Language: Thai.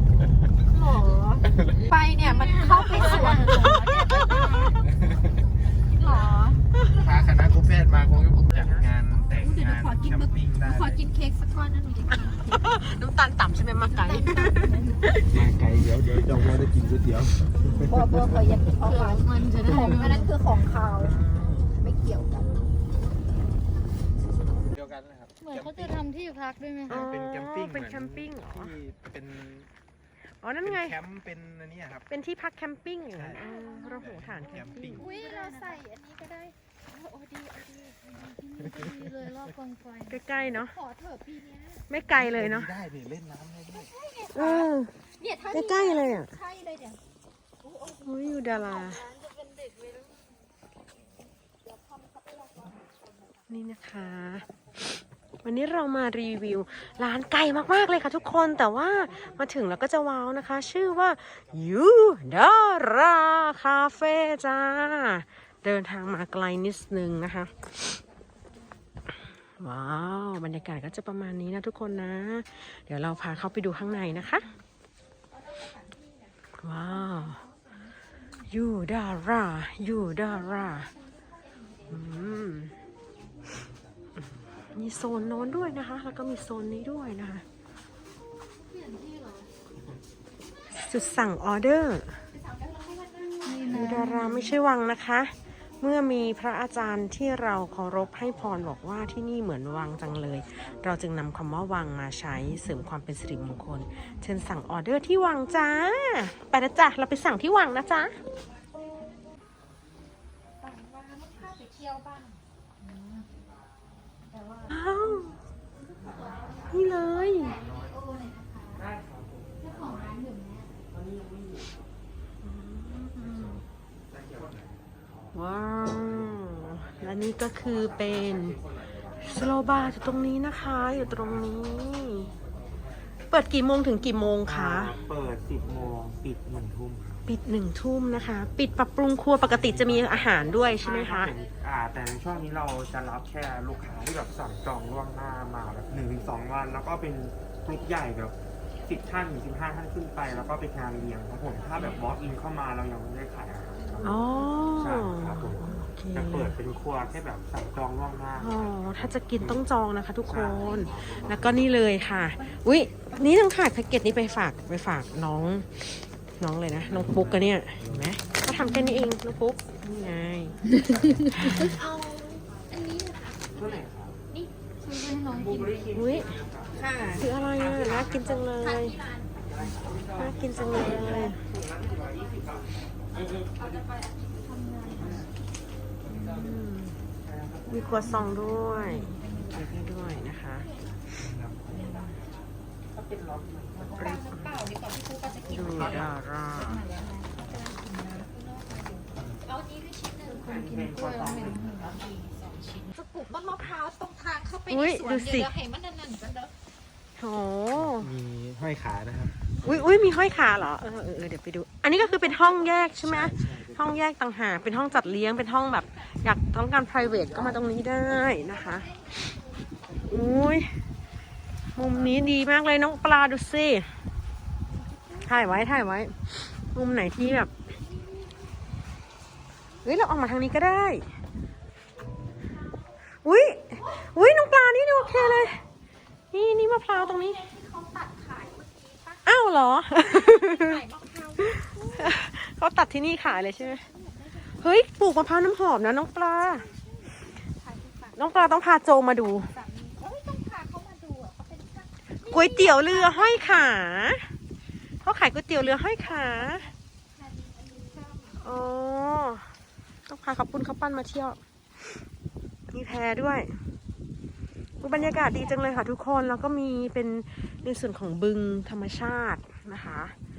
แเฟ่มาคงจะจัดงานแต่งงานแคมปิ้งได้ขอกินเค้กสักก้อนนะหนูจน้ำตาลต่ำใช่ไหมมาไก่มาไก่เดี๋ยวเดี๋ยวจะว่าได้กินก๋วยเตี๋ยวบ่บ่ขอยันขอาหวานมันจะได้ของอันนั้นคือของขาวไม่เกี่ยวกันเดียวกันนะครับเหมือนเขาจะทำที่พักด้วยไหมคะเป็นแคมปิ้งเป็นแคมปิ้งเหรอเป็นอ๋อ นั่นไง แคมป์เป็นอันนี้ครับ เป็นที่พักแคมปิ้งอย่าเราหูฐานแคมปิ้ง อุ้ยเราใส่อันนี้ก็ได้ โอ้ดีโอ้ดีที่นี่ก็ดีเลยรอบกองไฟใกล้ๆเนาะขอเถอะปีเนี้ยไม่ไกลเลยเนาะได้ดิเล่นน้ำได้ด้วยเออเนี่ยถ้าใกล้ๆเลยอะใช่เลยเนี่ยอุ้ยอยู่ดารานี่นะคะ วันนี้เรามารีวิว ร้านไก่มาก ๆ เลยค่ะทุกคนแต่ว่ามาถึงแล้วก็จะว้าวนะคะ ชื่อว่ายูดาราคาเฟ่จ้า เดินทางมาไกลนิดนึงนะคะ ว้าว บรรยากาศก็จะประมาณนี้นะทุกคนนะ เดี๋ยวเราพาเข้าไปดูข้างในนะคะ ว้าวยูดารายูดาราอืมมีโซนโน้นด้วยนะคะ แล้วก็มีโซนนี้ด้วยนะคะ จุดสั่งออเดอร์มีดาราไม่ใช่วังนะคะ เมื่อมีพระอาจารย์ที่เราเคารพให้พรบอกว่าที่นี่เหมือนวังจังเลย เราจึงนำคำว่าวังมาใช้เสริมความเป็นสิริมงคล เชิญสั่งออเดอร์ที่วังจ้า ไปนะจ๊ะเราไปสั่งที่วังนะจ๊ะปั่นมาเมื่อข้าไปเที่ยวบ้านอ้าวนี่เลย ว้าว และนี่ก็คือเป็นสโลบาร์อยู่ตรงนี้นะคะ อยู่ตรงนี้ เปิดกี่โมงถึงกี่โมงคะ เปิด 10 โมง ปิด1ทุ่มครับปิดหนึ่งทุ่มนะคะ ปิดปรับปรุงครัวปกติจะมีอาหารด้วยใช่ไหมคะรับผมอ่า แต่ในช่วงนี้เราจะรับแค่ลูกค้าที่แบบสั่งจองล่วงหน้ามาแบบหนึ่งถึงสองวัน แล้วก็เป็นกลุ่มใหญ่แบบสิบท่านถึงสิบห้าท่านขึ้นไป แล้วก็เป็นงานเลี้ยงครับผม ถ้าแบบวอล์กอินเข้ามาเรายังไม่ได้ขายอาหารครับอ๋อ ใช่ครับผมโอเค จะเปิดเป็นครัวแค่แบบสั่งจองล่วงหน้าอ๋อถ้าจะกินต้องจองนะคะ ทุกคน แล้วก็นี่เลยค่ะอุ้ยนี่ต้องขาดแพ็กเกจนี้ไปฝากไปฝากน้องน้องเลยนะน้องปุ๊กกันเนี่ยเห็นไหมเขาทำแค่นี้เองน้องปุ๊กนี่ไงเอาอันนี้นะคะเท่าไหร่ครับซื้อให้น้องบูกินเบอรี่ครีมอุ้ยค่ะคืออะไรอะน่ากินจังเลยน่ากินจังเลยอื มีครัวซองด้วยเก็บให้ด้วยนะคะเปล่าดีกว่าพี่ปูก็จะกินดูดาราเอาอันนี้ด้วยชิ้นหนึ่งกินกล้วยแล้วเหม็นจะปลูกต้นมะพร้าวตรงทางเข้าไปในสวนเดี๋ยวให้มันนั่นๆกันเด้อโหมีห้อยขานะครับ อุ้ยอุ้ยมีห้อยขาเหรอ เออเออเดี๋ยวไปดู อันนี้ก็คือเป็นห้องแยกใช่ไหมห้องแยกต่างหาก เป็นห้องจัดเลี้ยง เป็นห้องแบบ อยากต้องการ private ก็มาตรงนี้ได้นะคะอุ้ยมุมนี้ดีมากเลยน้องปลาดูสิถ่ายไว้ถ่ายไว้ มุมไหนที่แบบเฮ้ยเราออกมาทางนี้ก็ได้ อุ้ยอุ้ยน้องปลานี่ดูโอเคเลย นี่นี่มะพร้าวตรงนี้เขาตัดขายเมื่อกี้ปะอ้าวเหรอขายมะพร้าวเขาตัดที่นี่ขายเลยใช่ไหม เฮ้ยปลูกมะพร้าวน้ำหอมนะน้องปลา น้องปลาต้องพาโจมาดู สามีเอ้ยต้องพาเขามาดูอะเขาเป็นก๋วยเตี๋ยวเรือห้อยขา เขาขายก๋วยเตี๋ยวเรือห้อยขาอ๋อต้องพาขับปุ้นขับปั้นมาเที่ยว มีแพด้วยบรรยากาศดีจังเลยค่ะทุกคน แล้วก็มีเป็นในส่วนของบึงธรรมชาตินะคะ